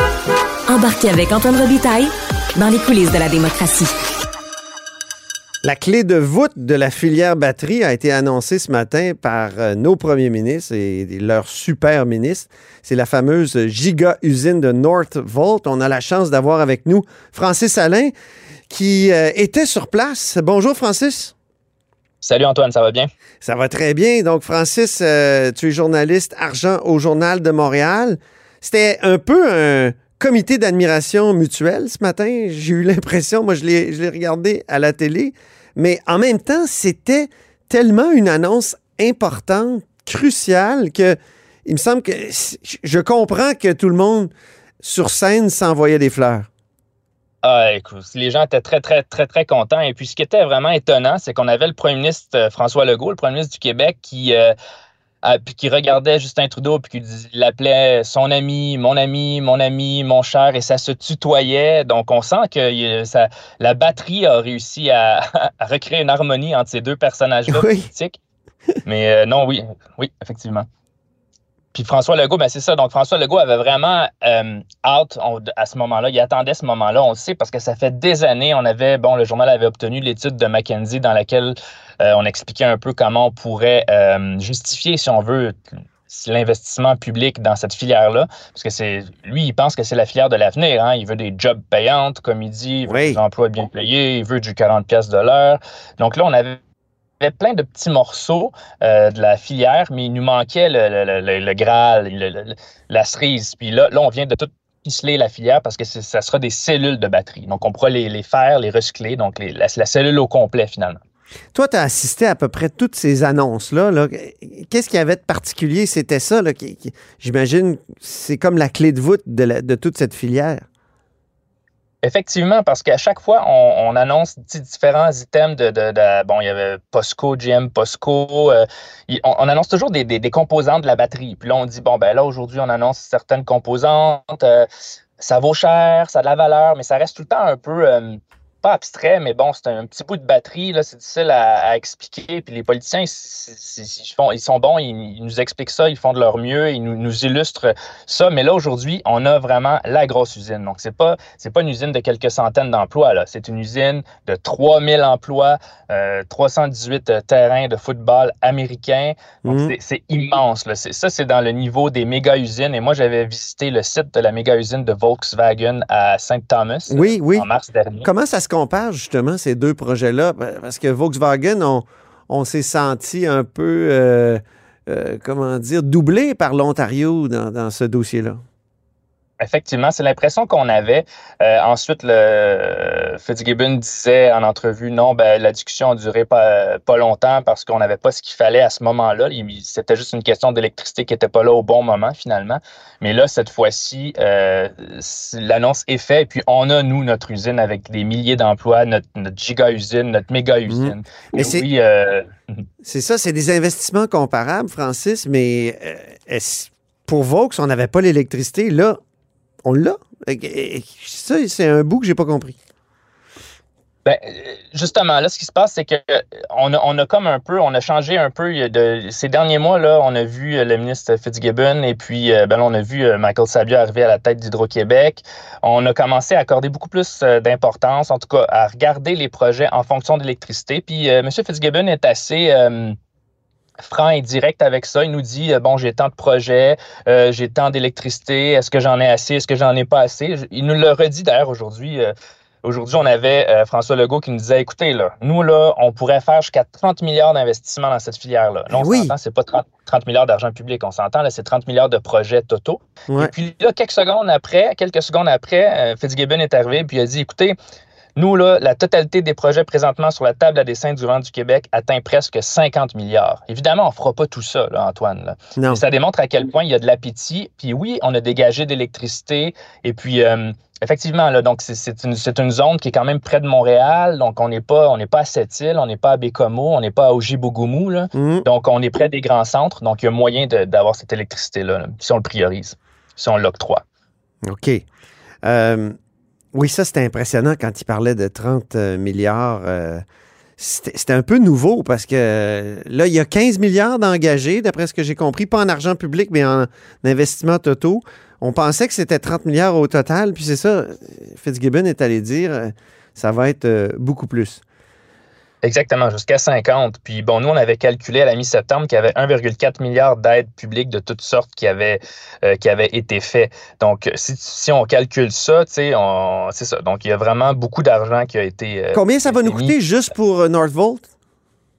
Embarquez avec Antoine Robitaille dans les coulisses de la démocratie. La clé de voûte de la filière batterie a été annoncée ce matin par euh, nos premiers ministres et leurs super ministres. C'est la fameuse giga usine de Northvolt. On a la chance d'avoir avec nous Francis Alain qui euh, était sur place. Bonjour Francis. Salut Antoine, ça va bien? Ça va très bien. Donc Francis, euh, tu es journaliste argent au Journal de Montréal. C'était un peu un comité d'admiration mutuelle ce matin. J'ai eu l'impression, moi je l'ai regardé à la télé. Mais en même temps, c'était tellement une annonce importante, cruciale, que il me semble que je comprends que tout le monde sur scène s'envoyait des fleurs. Ah, écoute, les gens étaient très, très, très, très contents. Et puis, ce qui était vraiment étonnant, c'est qu'on avait le premier ministre euh, François Legault, le premier ministre du Québec, qui, euh, puis qui regardait Justin Trudeau, puis qui l'appelait son ami, mon ami, mon ami, mon cher, et ça se tutoyait. Donc, on sent que ça, la batterie a réussi à, recréer une harmonie entre ces deux personnages-là politiques. Mais euh, non, oui, oui, effectivement. Puis François Legault, ben c'est ça. Donc François Legault avait vraiment euh, hâte à ce moment-là. Il attendait ce moment-là. On le sait parce que ça fait des années. On avait, bon, le journal avait obtenu l'étude de McKenzie dans laquelle euh, on expliquait un peu comment on pourrait euh, justifier, si on veut, l'investissement public dans cette filière-là, parce que c'est lui, il pense que c'est la filière de l'avenir. Hein? Il veut des jobs payantes, comme il dit, il veut des emplois bien payés, il veut du 40 pièces de l'heure. Donc là, on avait avait plein de petits morceaux euh, de la filière, mais il nous manquait le, le, le, Graal, la cerise. Puis là, là, on vient de tout ficeler la filière parce que ça sera des cellules de batterie. Donc, on pourra les, les faire, les recycler, donc la, cellule au complet finalement. Toi, tu as assisté à peu près toutes ces annonces-là. -là, Qu'est-ce qu'il y avait de particulier? C'était ça, j'imagine, c'est comme la clé de voûte de toute cette filière. Effectivement, parce qu'à chaque fois, on, annonce différents items de, Bon, il y avait POSCO, GM POSCO. Euh, on, annonce toujours des, des, composantes de la batterie. Puis là, on dit, bon, ben là, aujourd'hui, on annonce certaines composantes. Euh, ça vaut cher, ça a de la valeur, mais ça reste tout le temps un peu. Euh, abstrait, mais bon, c'est un petit bout de batterie, là, c'est difficile à, expliquer. Puis les politiciens, ils, font, ils sont bons, ils, nous expliquent ça, ils font de leur mieux, ils nous, nous illustrent ça. Mais là, aujourd'hui, on a vraiment la grosse usine. Donc, c'est pas, c'est pas une usine de quelques centaines d'emplois, là. C'est une usine de 3000 emplois, 318 euh, euh, terrains de football américains. Donc, mmh. c'est immense, là. Ça, c'est dans le niveau des méga-usines. Et moi, j'avais visité le site de la méga-usine de Volkswagen à Saint-Thomas oui, oui. en mars dernier. Comment ça se compare justement ces deux projets-là? Parce que Volkswagen, on, s'est senti un peu, euh, euh, comment dire, doublé par l'Ontario dans, ce dossier-là. Effectivement, c'est l'impression qu'on avait. Euh, ensuite, le Fitzgibbon disait en entrevue, non, ben, la discussion a duré pas, pas longtemps parce qu'on n'avait pas ce qu'il fallait à ce moment-là. C'était juste une question d'électricité qui n'était pas là au bon moment, finalement. Mais là, cette fois-ci, euh, l'annonce est faite. Et puis, on a, nous, notre usine avec des milliers d'emplois, notre, giga-usine, notre méga-usine. Mais c'est... Euh, c'est ça, c'est des investissements comparables, Francis, mais pour Vaux, on n'avait pas l'électricité. Là, on l'a. Ça, c'est un bout que j'ai pas compris. Ben, justement, là, ce qui se passe, c'est qu'on a, on a comme un peu, on a changé un peu de ces derniers mois, là, on a vu le ministre Fitzgibbon et puis, euh, ben on a vu euh, Michael Sabia arriver à la tête d'Hydro-Québec. On a commencé à accorder beaucoup plus euh, d'importance, en tout cas, à regarder les projets en fonction d'électricité. Puis, M. Fitzgibbon est assez franc et direct avec ça. Il nous dit euh, bon, j'ai tant de projets, euh, j'ai tant d'électricité, est-ce que j'en ai assez, est-ce que j'en ai pas assez? Il nous le redit d'ailleurs aujourd'hui. Euh, aujourd'hui, on avait François Legault qui nous disait écoutez, là, nous, là, on pourrait faire jusqu'à 30 milliards d'investissements dans cette filière-là. Là, on oui. s'entend, c'est pas 30, milliards d'argent public, on s'entend, là, c'est 30 milliards de projets totaux. Et puis là, quelques secondes après, quelques secondes après, Fitzgibbon est arrivé puis il a dit écoutez, nous, là, la totalité des projets présentement sur la table à dessin du vent du Québec atteint presque 50 milliards. Évidemment, on ne fera pas tout ça, là, Antoine. Non. Mais ça démontre à quel point il y a de l'appétit. Puis oui, on a dégagé d'électricité. Et puis, euh, effectivement, là, donc c'est une, une, zone qui est quand même près de Montréal. Donc, on n'est pas, on pas à Sept-Îles, on n'est pas à Bécomo, on n'est pas à Ojibougoumou. Là. Mm. Donc, on est près des grands centres. Donc, il y a moyen d'avoir cette électricité-là, si on le priorise, si on l'octroie. OK. Euh, oui, ça, c'était impressionnant quand il parlait de 30 euh, milliards. Euh, c'était un peu nouveau parce que là, il y a 15 milliards d'engagés, d'après ce que j'ai compris, pas en argent public, mais en investissement totaux. On pensait que c'était 30 milliards au total, puis c'est ça, Fitzgibbon est allé dire, euh, ça va être euh, beaucoup plus. Exactement, jusqu'à 50. Puis bon, nous, on avait calculé à la mi-septembre qu'il y avait 1,4 milliard d'aides publiques de toutes sortes qui avaient, euh, qui avaient été faites. Donc, si, on calcule ça, tu sais, c'est ça. Donc, il y a vraiment beaucoup d'argent qui a été. Euh, Combien ça va nous coûter juste pour euh, Northvolt?